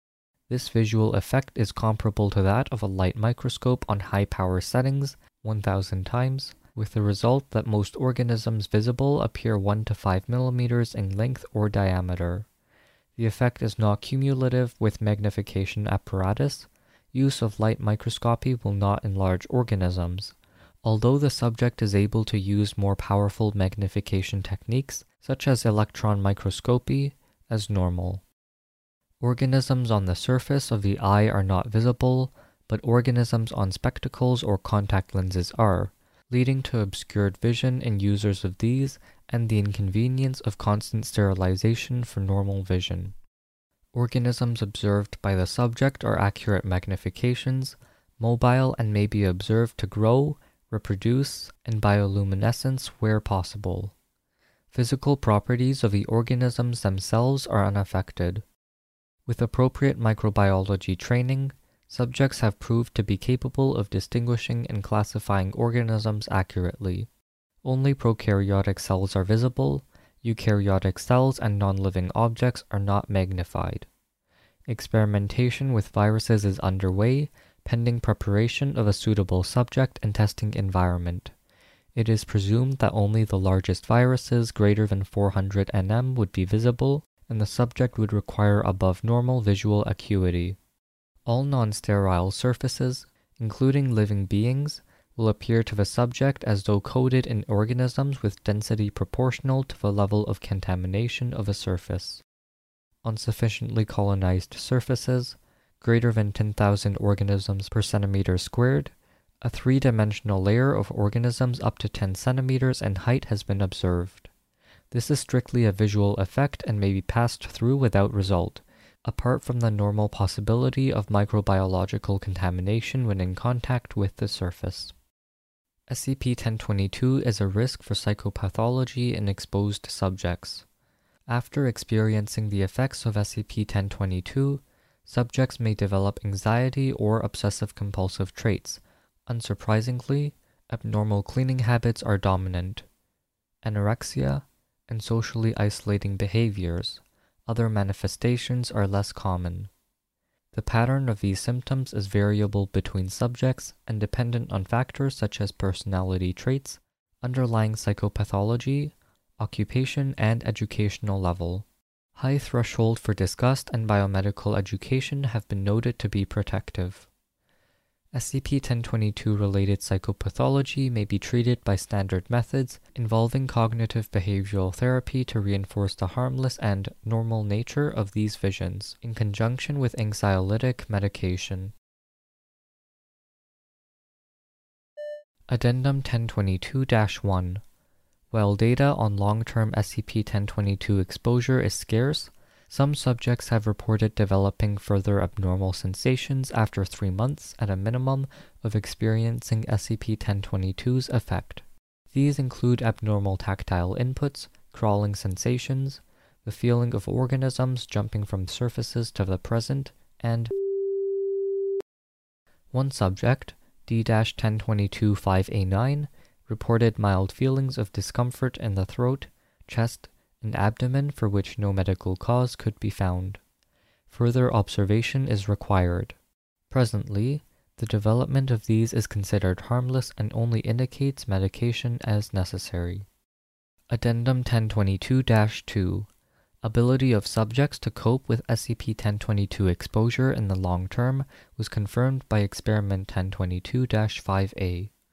This visual effect is comparable to that of a light microscope on high power settings 1000 times, with the result that most organisms visible appear 1 to 5 millimeters in length or diameter. The effect is not cumulative with magnification apparatus. Use of light microscopy will not enlarge organisms, although the subject is able to use more powerful magnification techniques, such as electron microscopy, as normal. Organisms on the surface of the eye are not visible, but organisms on spectacles or contact lenses are, leading to obscured vision in users of these and the inconvenience of constant sterilization for normal vision. Organisms observed by the subject are accurate magnifications, mobile, and may be observed to grow, reproduce, and bioluminescence where possible. Physical properties of the organisms themselves are unaffected. With appropriate microbiology training, subjects have proved to be capable of distinguishing and classifying organisms accurately. Only prokaryotic cells are visible, eukaryotic cells and non living objects are not magnified. Experimentation with viruses is underway, pending preparation of a suitable subject and testing environment. It is presumed that only the largest viruses greater than 400 nm would be visible, and the subject would require above normal visual acuity. All non sterile surfaces, including living beings, will appear to the subject as though coated in organisms with density proportional to the level of contamination of a surface. On sufficiently colonized surfaces, greater than 10,000 organisms per centimeter squared, A three dimensional layer of organisms up to 10 centimeters in height has been observed. This is strictly a visual effect and may be passed through without result, apart from the normal possibility of microbiological contamination when in contact with the surface. SCP-1022 is a risk for psychopathology in exposed subjects. After experiencing the effects of SCP-1022, subjects may develop anxiety or obsessive-compulsive traits. Unsurprisingly, abnormal cleaning habits are dominant. Anorexia and socially isolating behaviors. Other manifestations are less common. The pattern of these symptoms is variable between subjects and dependent on factors such as personality traits, underlying psychopathology, occupation, and educational level. High threshold for disgust and biomedical education have been noted to be protective. SCP-1022 related psychopathology may be treated by standard methods involving cognitive behavioral therapy to reinforce the harmless and normal nature of these visions in conjunction with anxiolytic medication. Addendum 1022-1 While data on long-term SCP-1022 exposure is scarce, some subjects have reported developing further abnormal sensations after three months at a minimum of experiencing SCP 1022's effect. These include abnormal tactile inputs, crawling sensations, the feeling of organisms jumping from surfaces to the present, and one subject, D 1022 5A9, reported mild feelings of discomfort in the throat, chest, abdomen for which no medical cause could be found. Further observation is required. Presently, the development of these is considered harmless and only indicates medication as necessary. Addendum 1022 2 Ability of subjects to cope with SCP 1022 exposure in the long term was confirmed by Experiment 1022 5A.